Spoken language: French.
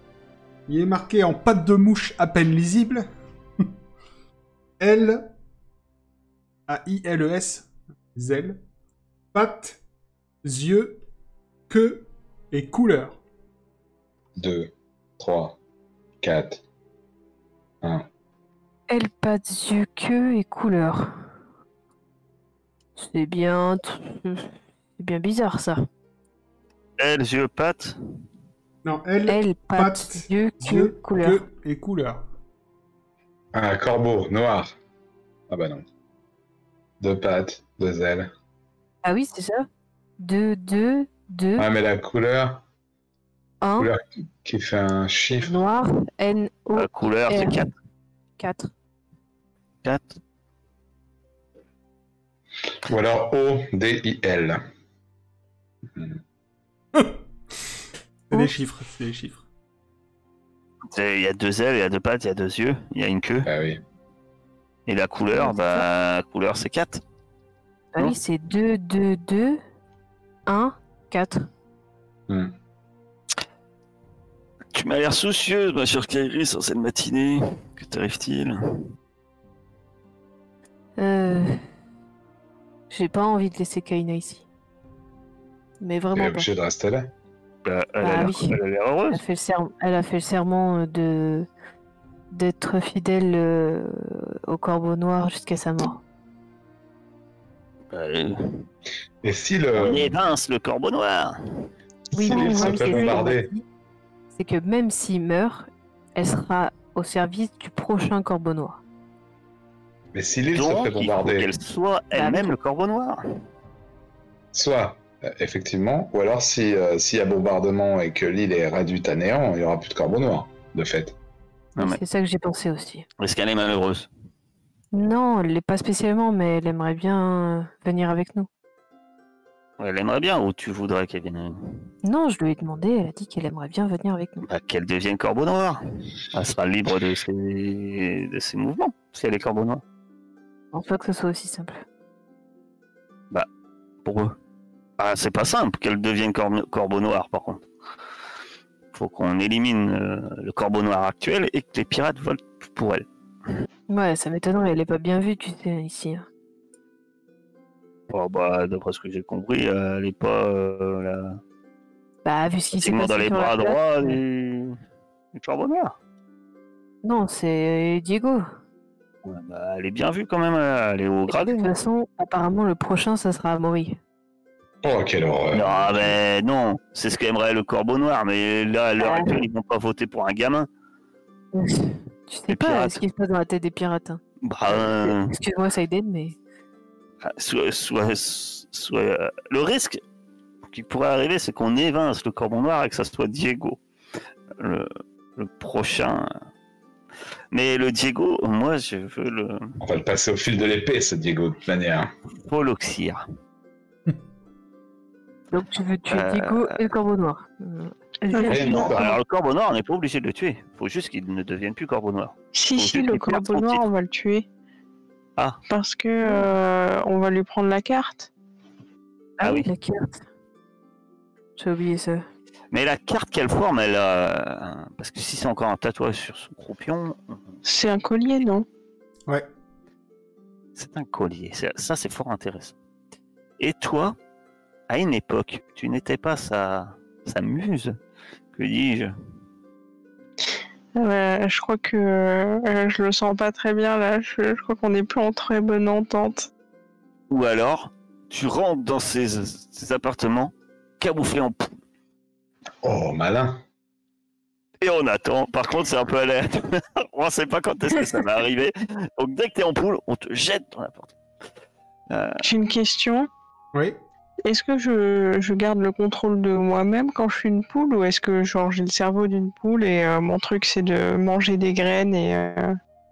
Il est marqué en patte de mouche à peine lisible. L. A-I-L-E-S. Zèle. Patte. Yeux. Queue. Et couleur. 2, 3, 4, 1. Elle, pas de yeux, queue et couleur. C'est bien. C'est bien bizarre ça. Elle, yeux, pattes. Non, L. Elle, pas Pattes, de yeux, queue, Yeux, couleur. queue et couleur. Un corbeau noir. Ah bah non. Deux pattes, deux ailes. Ah oui, c'est ça 2, 2, 2, Ouais, mais la couleur 1, couleur. qui fait un chiffre. noir, N, O, La couleur, c'est R. 4. 4. 4. Ou alors O, D, I, L. C'est Ouh. des chiffres, c'est des chiffres. Il y a deux ailes, il y a deux pattes, il y a deux yeux, il y a une queue. Ah oui. Et la couleur, bah, la couleur, c'est 4. Ah Non. oui, c'est 2, 2, 2, 1, 4. Hmm. Tu m'as l'air soucieuse, ma chère Kairi, sur cette matinée. Que t'arrive-t-il Euh... J'ai pas envie de laisser Kaina ici. Mais Elle vraiment est pas. obligée de rester là. bah, elle, Bah a l'air, oui. elle a l'air Elle a heureuse. fait le, ser- elle a fait le serment euh, de d'être fidèle euh, au corbeau noir jusqu'à sa mort. Bah, elle- Et si Euh, On le. évince le corbeau noir. Oui, si mais l'île le se problème, fait c'est que- bombarder. C'est que même s'il meurt, elle sera au service du prochain corbeau noir. Mais si l'île se Donc, fait il faut bombarder. Bah, qu'elle soit elle-même le corbeau noir. Soit Euh, effectivement. Ou alors, si, euh, s'il y a bombardement et que l'île est réduite à néant, il n'y aura plus de corbeau noir, de fait. Non, mais C'est ça que j'ai pensé aussi. est-ce qu'elle est malheureuse Non, elle l'est pas spécialement, mais elle aimerait bien euh, venir avec nous. Elle aimerait bien ou tu voudrais qu'elle vienne Non, je lui ai demandé, elle a dit qu'elle aimerait bien venir avec nous. bah, Qu'elle devienne corbeau noir. Elle sera libre de ses, de ses mouvements si elle est corbeau noir. Je pense pas que ce soit aussi simple. Pour eux. Ah, c'est pas simple qu'elle devienne corbe- corbeau noir par contre. Faut qu'on élimine euh, le corbeau noir actuel et que les pirates volent pour elle. Ouais, ça m'étonnerait, elle est pas bien vue, tu sais, ici. hein. Oh, bah, d'après ce que j'ai compris, euh, elle est pas euh, là, Bah, vu ce qui s'est facilement passé dans les sur la bras plage- droits du, du corbeau noir. Non, c'est Diego. Ouais, bah, elle est bien vue quand même, euh, elle est au De gradé. toute façon, apparemment, le prochain, ça sera Amaury. Oh, quelle horreur. Non, mais Ah, ben, non, c'est ce qu'aimerait le corbeau noir, mais là, à l'heure Ah. actuelle, ils vont pas voter pour un gamin. tu sais Les pas euh, pirates. ce qui se passe dans la tête des pirates. hein. Bah, euh, Excuse-moi, Saïden, mais. Ah, soit, soit, soit, euh, le risque qui pourrait arriver, c'est qu'on évince le corbeau noir et que ça soit Diego, le, le prochain. Mais le Diego, moi, je veux le On va le passer au fil de l'épée, ce Diego, de toute manière. Poloxir. Donc, tu veux tuer Euh, Diego et le corbeau noir. Euh, Eh non, bah, Alors, le corbeau noir, on n'est pas obligé de le tuer. faut juste qu'il ne devienne plus corbeau noir. Si, Faut si, juste le lui faire corbeau son noir, titre. on va le tuer. Ah. Parce que euh, on va lui prendre la carte. Ah oui. La carte. J'ai oublié ça. Mais la carte qu'elle forme, elle a... Parce que si c'est encore un tatouage sur son croupion, C'est un collier, non Ouais. c'est un collier. Ça, ça, c'est fort intéressant. Et toi, à une époque, tu n'étais pas sa, sa muse Que dis-je Ouais, Je crois que euh, je le sens pas très bien là. Je, je crois qu'on n'est plus en très bonne entente. Ou alors, tu rentres dans ses, ses appartements, camouflé en poule, Oh, malin. et on attend. Par contre, c'est un peu aléatoire. on ne sait pas quand est-ce que ça va arriver. Donc, dès que tu es en poule, on te jette dans la porte. Euh, J'ai une question. Oui. Est-ce que je, je garde le contrôle de moi-même quand je suis une poule ou est-ce que genre j'ai le cerveau d'une poule et euh, mon truc c'est de manger des graines et euh,